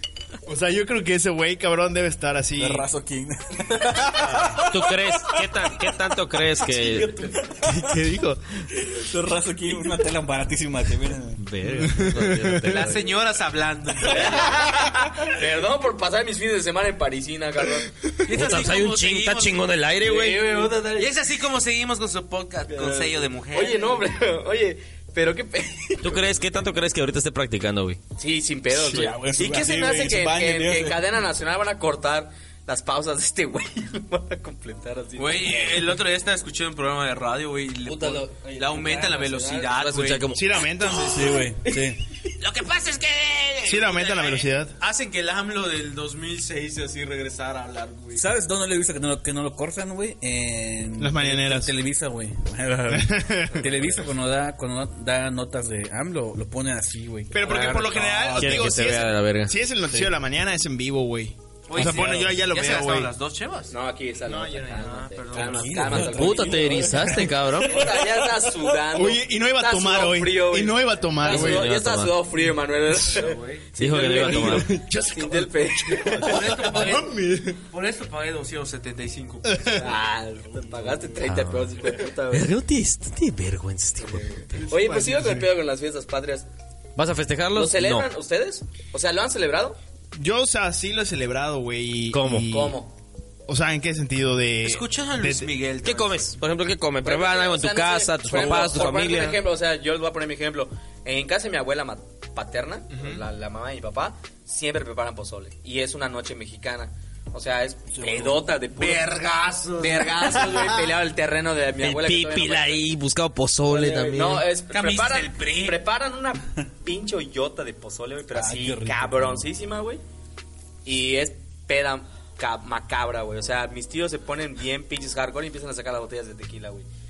O sea, yo creo que ese güey, cabrón, debe estar así. De Razo King. ¿Tú crees? ¿Qué, tan- qué tanto crees que.? ¿Qué dijo? De Razo King, una tela baratísima. Que miren. Verga, no tiene- Las señoras hablando. Perdón por pasar mis fines de semana en Parisina, cabrón. Y es Puta, así pues hay un como ching, está seguimos- chingón el aire, güey. Y es así como seguimos con su podcast, con sello de mujer. Oye, no, hombre, oye, pero qué pe- ¿Tú crees? ¿Qué tanto crees que ahorita esté practicando, güey? Sí, sin pedos, Sí, güey. ya, güey, ¿Y qué se así, me güey, hace se que, bañen, que- Dios, que en güey. cadena nacional van a cortar las pausas de este güey? Lo van a completar así. Güey, el otro día estaba escuchando un programa de radio, güey. y Le, Puta, pon- lo- le aumentan la velocidad, Vas a güey. escuchar como- Sí, la aumentan. Sí, güey. Sí. Lo que pasa es que... Sí, le aumentan la velocidad. Hacen que el AMLO del 2006 así regresara a hablar, güey. ¿Sabes dónde le he visto que no, lo- que no lo cortan, güey? En. Las mañaneras. en Televisa, güey. Televisa cuando da, cuando da notas de AMLO, lo ponen así, güey. Pero porque por lo general, Quieren digo, que si se es, vea de la verga. si es el noticiero de la mañana, es en vivo, güey. O Oye, sea, sí, bueno, yo ya lo ¿Ya se veo, gastaron güey. las dos chevas? No, aquí está la No, nota, yo no, cálmate, no, perdón. cálmate, Tranquilo, cálmate, güey, Puta, güey. te erizaste, cabrón. Puta, ya está sudando. Oye, y no iba a Está tomar sudado hoy. frío, güey. Y no iba a tomar, Está güey. No sudado- iba Ya a está tomar. sudado frío, Manuel. Dijo que no iba a tomar. Yo sé Sin del pecho. Por esto pagué, Mami. por esto pagué 275. Ah, te pagaste Ah. 30 pesos, hijo de puta, güey. Verga, no tienes no tienes vergüenza, este hijo de puta. Oye, pues sigo con el pedo con las fiestas patrias. ¿Vas a ¿Lo festejarlos? No. celebran ustedes? O sea, ¿lo han celebrado? Yo, o sea, sí lo he celebrado, güey. y- ¿Cómo? y- ¿Cómo? O sea, ¿en qué sentido de...? Escucha a de- Luis de- Miguel. ¿Qué comes? Por ejemplo, ¿qué comes? ¿Preparan algo en O tu sea, no sé, casa, tus por ejemplo, papás, tu por ponerte un familia? ejemplo, o sea, yo les voy a poner mi ejemplo. En casa de mi abuela ma- paterna, la, la mamá de mi papá, siempre preparan pozole. Y es una noche mexicana. O sea, es pedota de puro... Vergazos. Vergazos, güey. Peleado el terreno de mi El abuela. que todavía no pipil muere. ahí, buscado pozole también. No, es Camisas preparan, del PRI. preparan una pinche hoyota de pozole, güey, pero así cabroncísima, güey. Y es peda ca- macabra, güey. O sea, mis tíos se ponen bien pinches hardcore y empiezan a sacar las botellas de tequila, güey.